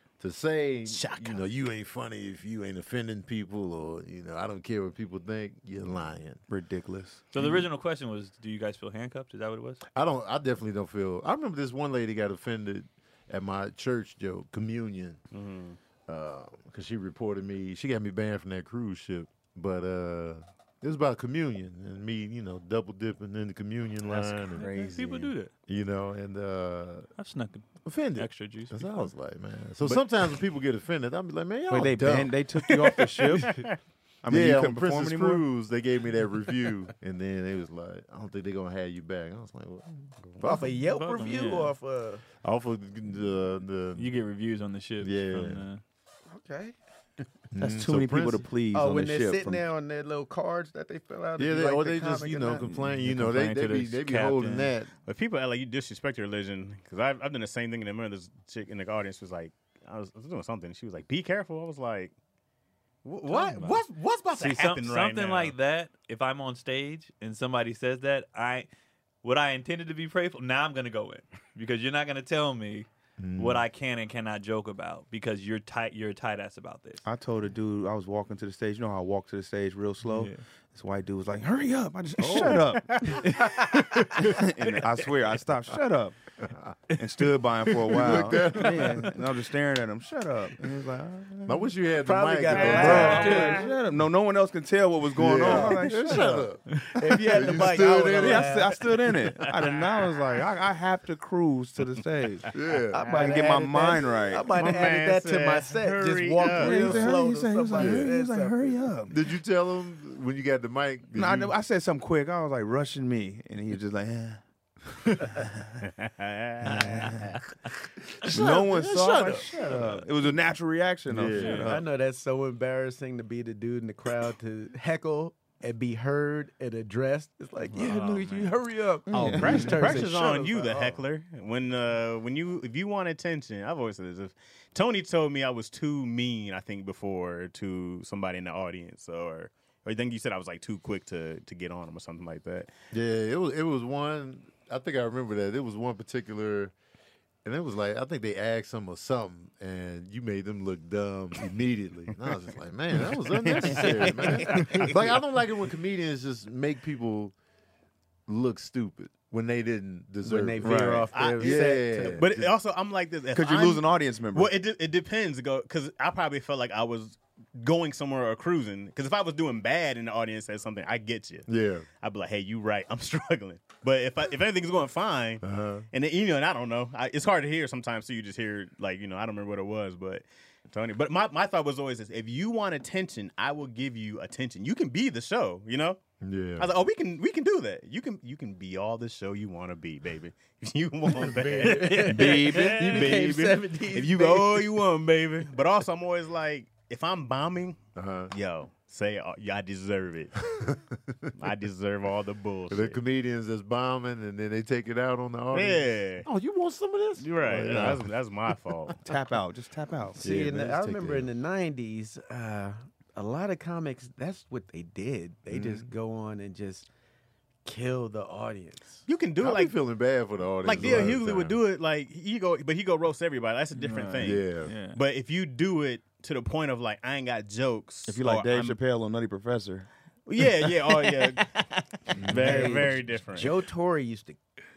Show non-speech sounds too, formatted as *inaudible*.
to say Shaka. you know you ain't funny if you ain't offending people or you know I don't care what people think, you're lying. Ridiculous. So the original question was, do you guys feel handcuffed? Is that what it was? I don't. I definitely don't feel. I remember this one lady got offended at my church joke communion Mm-hmm. because she reported me. She got me banned from that cruise ship, but uh, it was about communion and me, you know, double dipping in the communion line, and, People do that. you know, and uh, I've snuck a offended. extra juice. That's what I before. was like, man. So sometimes when people get offended, I'm like, man, y'all Wait, they dumb. banned, they took you off the *laughs* ship. I mean, you yeah, couldn't on perform Princess anymore. Cruise, they gave me *laughs* that review, and then they was like, I don't think they're gonna have you back. I was like, well, *laughs* off a Yelp Fuck 'em, review, yeah. off uh, a off of the, the You get reviews on the ship. Yeah. from the- okay. That's too So many Prince- people to please Oh, on when the they're ship. sitting from- there on their little cards that they fill out. if Yeah, you they, like or the they just comic you or know not. complain. They You know they complain to they be the they be holding captain. that. If people act like you disrespect your religion, because I've, I've done the same thing. And I remember this chick in the audience was like, I was, I was doing something. She was like, "Be careful." I was like, "Wh- "What? about? What's what's about See, to some, happen right something now?" like that. If I'm on stage and somebody says that, I what I intended to be playful. Now I'm gonna go in because you're not gonna tell me Mm. what I can and cannot joke about because you're tight. You're a tight ass about this. I told a dude I was walking to the stage. You know how I walk to the stage real slow. This white dude was like, "Hurry up!" I just shut up. and I swear, I stopped. Shut up, and stood by him for a while. Yeah, and I'm just staring at him. Shut up. And he was like, "All right." I wish you had Probably the mic. got though. the Bro, Yeah. I'm like, "Shut up." No, no one else could tell what was going Yeah. on. I'm like, shut, up. If you had the You mic, I stood would in have it. Yeah, I, st- I stood in it. I did not. I was like, I, I have to cruise to the stage. Yeah. I might get my mind right. I might My have man added that to my said, set. "Hurry Just walk up." Yeah, he real was like, slow. hurry, he to said- he was like, somebody hurry, he said was like, hurry up. Did you tell him when you got the mic? did No, I, you- know- I said something quick. I was like rushing me, and he was just like, eh. *laughs* no one saw. Shut, like, shut up! It was a natural reaction. Though. Yeah. Shut I up. know that's so embarrassing to be the dude in the crowd to heckle and be heard and addressed. It's like, yeah, Oh, dude, you man. hurry up. Mm. *laughs* Oh, Yeah. pressure- These turds say, pressure's "Shut on up." you, Like, the oh. heckler. When uh, when you if you want attention, I've always said this. If Tony told me I was too mean, I think before to somebody in the audience, or or I think you said I was like too quick to to get on him or something like that. Yeah, it was it was one. I think I remember that. It was one particular, and it was like I think they asked him or something, and you made them look dumb immediately. And I was just like, man, that was unnecessary, man. Like I don't like it when comedians just make people look stupid when they didn't deserve. When they it. veer Right. off I- their yeah. set to- But it also, I'm like this if Because you I'm- lose an audience member. Well, it de- it depends. Go because I probably felt like I was going somewhere or cruising. Because if I was doing bad and the audience said something, I get you. Yeah, I'd be like, "Hey, you right? I'm *laughs* struggling." But if I, if everything's going fine, uh-huh. and then, you know, and I don't know, I, it's hard to hear sometimes. So you just hear like, you know, I don't remember what it was, but Tony. But my, my thought was always this: if you want attention, I will give you attention. You can be the show, you know. yeah. I was like, oh, we can we can do that. You can you can be all the show you want to be, baby. If you want, baby, *laughs* Baby. You baby. became 70s, If you go, oh, you want, baby. But also, I'm always like, if I'm bombing, uh-huh. yo, say, uh, yeah, I deserve *laughs* it. I deserve all the The bullshit. comedians that's bombing and then they take it out on the audience. Yeah, Oh, you want some of this? you're right. Oh, Yeah, yeah. That's that's my fault. tap out. Just tap out. See, Yeah, in man, the, I just take that. remember in the '90s, uh, a lot of comics. That's what they did. They just go on and just kill the audience. *laughs* You can do I it be like feeling bad for the audience. like a lot Dale of Hughley would time. do it. Like he go, but he go roast everybody. That's a different Right. thing. Yeah. Yeah. But if you do it to the point of like I ain't got jokes, If you like or Oh, Dave I'm- Chappelle on Nutty Professor, *laughs* yeah, yeah, oh yeah, very Hey, very different. Joe Torre used to